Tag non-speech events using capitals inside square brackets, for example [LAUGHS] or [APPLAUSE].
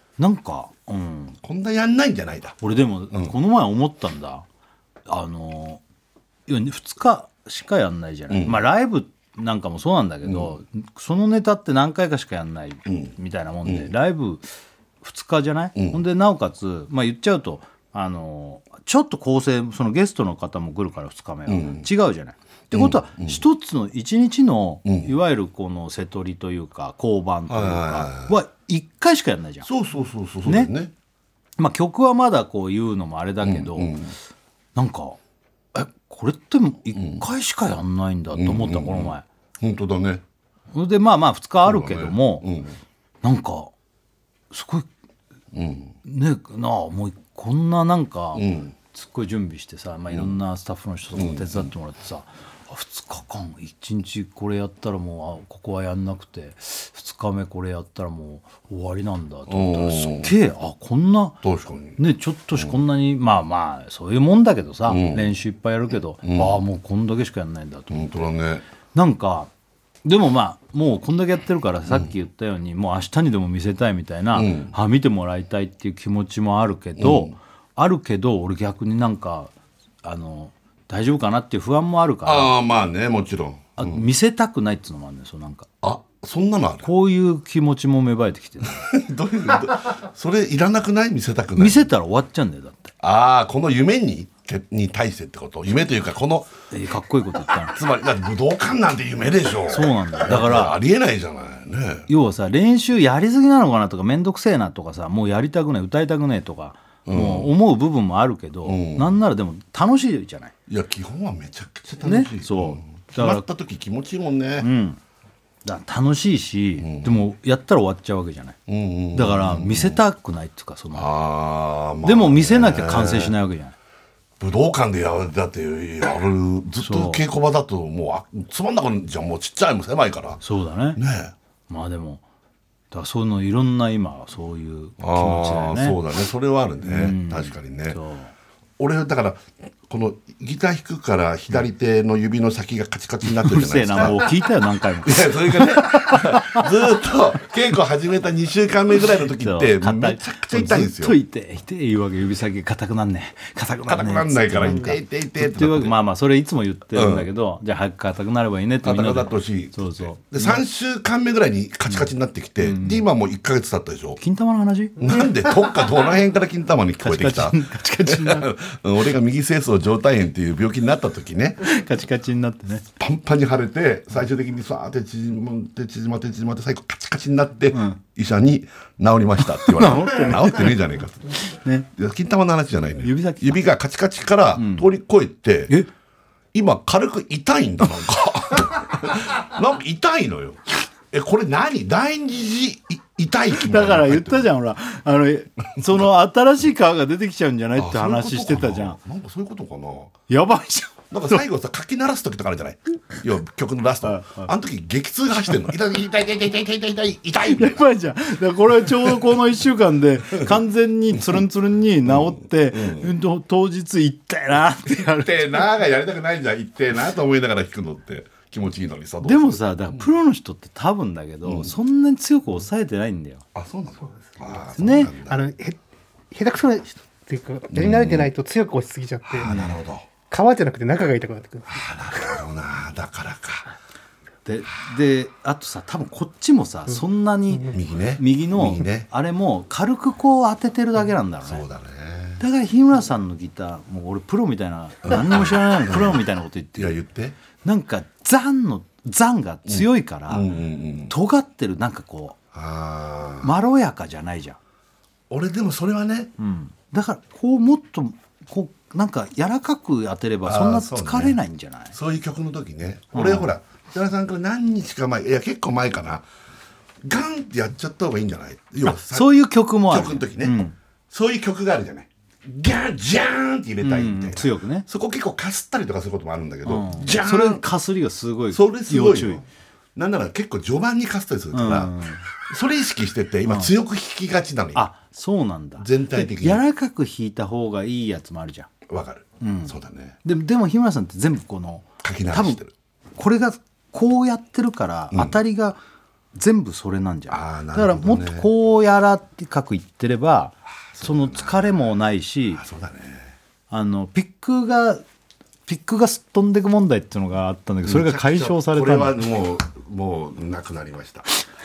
なんか、うん、こんなやんないんじゃないだ俺でもこの前思ったんだ、あの2日しかやんないじゃない、まあライブなんかもそうなんだけど、そのネタって何回かしかやんないみたいなもんで、ライブ2日じゃない、ほんでなおかつ、まあ、言っちゃうとあのちょっと構成そのゲストの方も来るから2日目は、違うじゃない。ってことは一つの一日のいわゆるこの瀬取りというか交番というかは1回しかやんないじゃん。そうそうそうそうそうだよねまあ、曲はまだこう言うのもあれだけど、なんかえこれって1回しかやんないんだと思った、この前。本当だねそれでまあまあ2日あるけども、なんかすごい、ねなあもうこんななんか、すっごい準備してさ、まあ、いろんなスタッフの人とか手伝ってもらってさ、あ2日間1日これやったらもうあここはやんなくて2日目これやったらもう終わりなんだと思ったらすっげえあこんな。確かにね、ちょっとしこんなに、まあまあそういうもんだけどさ、練習いっぱいやるけど、ああもうこんだけしかやんないんだと、本当だねなんかでもまあもうこんだけやってるからさっき言ったように、もう明日にでも見せたいみたいな、あ見てもらいたいっていう気持ちもあるけど、あるけど俺逆になんかあの大丈夫かなっていう不安もあるからああまあねもちろんあ見せたくないっていうのもあるんですよなんかあそんな [LAUGHS] のあるこういう気持ちも芽生えてきてるどういうどそれいらなくない見せたくな見いせたら終わっちゃうんだよだってああこの夢にけに対してってこと夢というかこのえーかっこいいこと言ったのつまりだって武道館なんて夢でしょそうなんだよだからありえないじゃないね要はさ練習やりすぎなのかなとか面倒くせえなとかさもうやりたくない歌いたくねえとか、もう思う部分もあるけど、なんならでも楽しいじゃないいや基本はめちゃくちゃ楽しい、ねそうん決だからまった時気持ちいいもんね、だから楽しいし、でもやったら終わっちゃうわけじゃない、だから見せたくないっていうかその、ああまあでも見せなきゃ完成しないわけじゃない、武道館でやるだってやるずっと稽古場だともうあつまんなくなっちゃうもうちっちゃいもん狭いからそうだねねまあでもだからそのいろんな今はそういう気え持ちだよねそうだねそれはあるね、確かにねそう俺だからこのギター弾くから左手の指の先がカチカチになってうるるじゃないでせえすなかもう聞いたよ何回もいやそれがねずーっと稽古始めた2週間目ぐらいの時そうって硬いめちゃくちゃ痛いんですよずっと痛い痛い言うわけ指先硬くなんねえ硬くなんね硬くなんないからつって痛い痛い痛いってというわけまあまあそれいつも言ってるんだけど、じゃあ早く硬くなればいいねってみんな戦でだってほしいそうそうで3週間目ぐらいにカチカチになってきて、で今もう1か月経ったでしょ金玉の話なんでどっかどの辺から金玉に聞こえてきたカチカチに [LAUGHS] 俺が右清掃上体炎っていう病気になった時ねカチカチになってねパンパンに腫れて最終的にさーって縮まって縮まって縮まって最後カチカチになって、医者に治りましたって言わ [LAUGHS] れて治ってねえじゃねえかってねいや金玉の話じゃないね指先指がカチカチから通り越えて、え今軽く痛いんだなんか [LAUGHS] なんか痛いのよえこれ何第二次い痛い気だから言ったじゃんゃんほらあのその新しい皮が出てきちゃうんじゃないって話してたじゃんなんかそういうことかなやばいじゃんなんか最後さ、かき鳴らす時とかあるじゃない要は曲のラスト。あの時、激痛が走ってんの。痛い痛い痛い痛い痛い痛い痛い痛いみたいやばいじゃんだからこれちょうどこの1週間で完全につるんつるんに治って、うんと当日行ったよなってやるな。痛いなーがやりたくないじゃん。痛いなーと思いながら弾くのって。気持ちいいのにさどうすでるもさだからプロの人って多分だけど、そんなに強く抑えてないんだよあそうなのあーねあのへ下手くそな人っていうかやり慣れてないと強く押しすぎちゃって、あーなるほど皮じゃなくて中が痛くなってくるなるほどなだからかでであとさ多分こっちもさ、そんなに右ね右の右ねあれも軽くこう当ててるだけなんだろうね、そうだねだから日村さんのギターもう俺プロみたいな何にも知らないのにプロみたいなこと言っいてやる言ってなんかザンのザンが強いから、うんうんうん尖ってるなんかこあうあまろやかじゃないじゃん、俺でもそれはねうん、だからこうもっとこうなんか柔らかく当てればあーそんなそうね疲れないんじゃない、そういう曲の時ね俺ほら北田さんから何日か前いや結構前かなガンってやっちゃった方がいいんじゃない要はさそういう曲もある曲の時ね、うんそういう曲があるじゃないガンジャーンって入れたいみたいな、うん強くねそこ結構かすったりとかすることもあるんだけど、うんジャそれーンかすりがすごいそれすごい要注よなんなら結構序盤にかすったりするから、うんそれ意識してて今強く弾きがちなのよあそうなんだ全体的にで柔らかく弾いた方がいいやつもあるじゃんわかる、そうだねでもでも日村さんって全部この書き直してる多分これがこうやってるから当たりが全部それなんじあゃーん、なだるかほどらねもっとこうやらって書く言ってればその疲れもないしあそうだねあのピックがピックがすっ飛んでく問題っていうのがあったんだけどそれが解消されたこれのはもうもうなくなりました